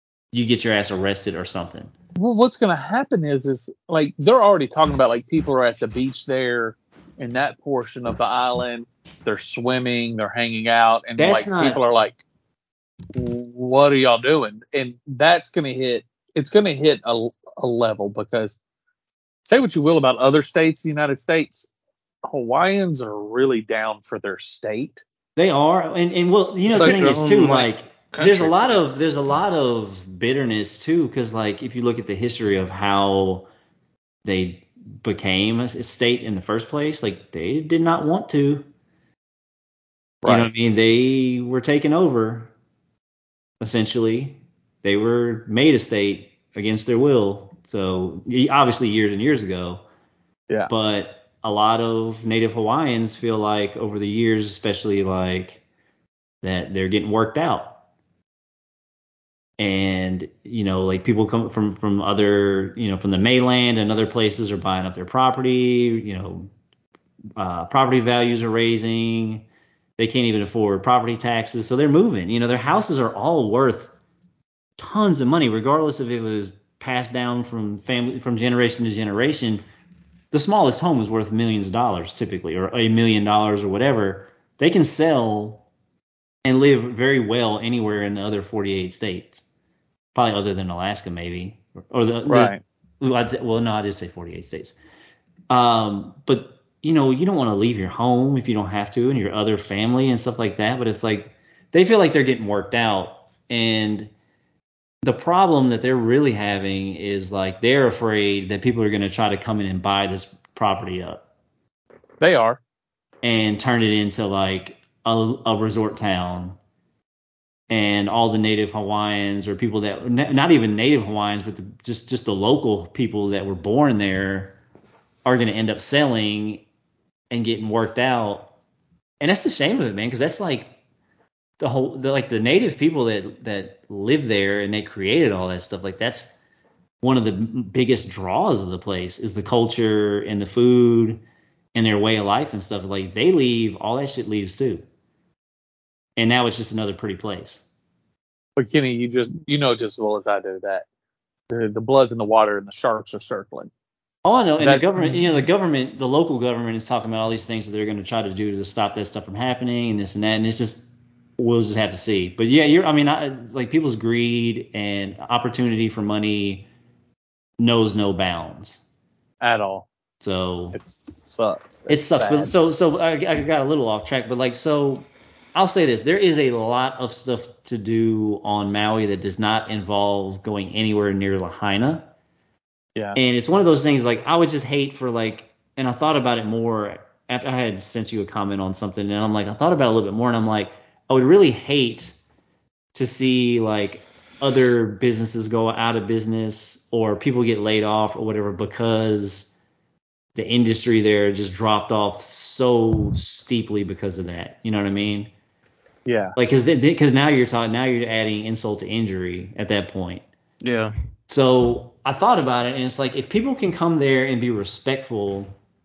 you get your ass arrested or something. well, what's going to happen is is like they're already talking about like people are at the beach there in that portion of the island. They're swimming, they're hanging out, and That's like not- people are like, "What are y'all doing?" And that's going to hit. It's going to hit a, a level because say what you will about other states, in the United States, Hawaiians are really down for their state. They are, and and well, you know, the It's thing like is their too, own, like like, there's a country. lot of there's a lot of bitterness too, because like if you look at the history of how they became a s- state in the first place, like they did not want to. You know what I mean? They were taken over, essentially. They were made a state against their will. So y- obviously, years and years ago. Yeah. But a lot of Native Hawaiians feel like over the years, especially like that they're getting worked out. And you know, like people come from from other, you know, from the mainland and other places are buying up their property. You know, uh, property values are raising they can't even afford property taxes so they're moving you know their houses are all worth tons of money regardless if it was passed down from family from generation to generation the smallest home is worth millions of dollars typically or a million dollars or whatever they can sell and live very well anywhere in the other 48 states probably other than alaska maybe or the, the- Right. well, I, well, no, I did say 48 states. Um, but you know, you don't want to leave your home if you don't have to, and your other family and stuff like that. But it's like they feel like they're getting worked out, and the problem that they're really having is like they're afraid that people are going to try to come in and buy this property up They are. and turn it into like a, a resort town. And all the native Hawaiians or people that n- not even native Hawaiians, but the, just just the local people that were born there are going to end up selling and getting worked out. And that's the shame of it, man, because that's like the whole the, like the native people that that live there and they created all that stuff. Like that's one of the m- biggest draws of the place is the culture and the food and their way of life and stuff. Like they leave, all that shit leaves too. And now it's just another pretty place. But Kenny, you just you know just as well as I do that the the blood's in the water and the sharks are circling. Oh, I know. And the That- government, you know, the government, the local government is talking about all these things that they're going to try to do to stop that stuff from happening and this and that. And it's just, we'll just have to see. But yeah, you're, I mean, I, like people's greed and opportunity for money knows no bounds. at all. So It sucks. it sucks. But sad. so, so I, I got a little off track, but like, so I'll say this: there is a lot of stuff to do on Maui that does not involve going anywhere near Lahaina. Yeah. And it's one of those things like I would just hate for like, and I thought about it more after I had sent you a comment on something, and I'm like, I thought about it a little bit more, and I'm like, I would really hate to see like other businesses go out of business or people get laid off or whatever because the industry there just dropped off so steeply because of that. You know what I mean? Yeah. Like, cause, th- cause now you're talking, now you're adding insult to injury at that point. Yeah. So I thought about it, and it's like if people can come there and be respectful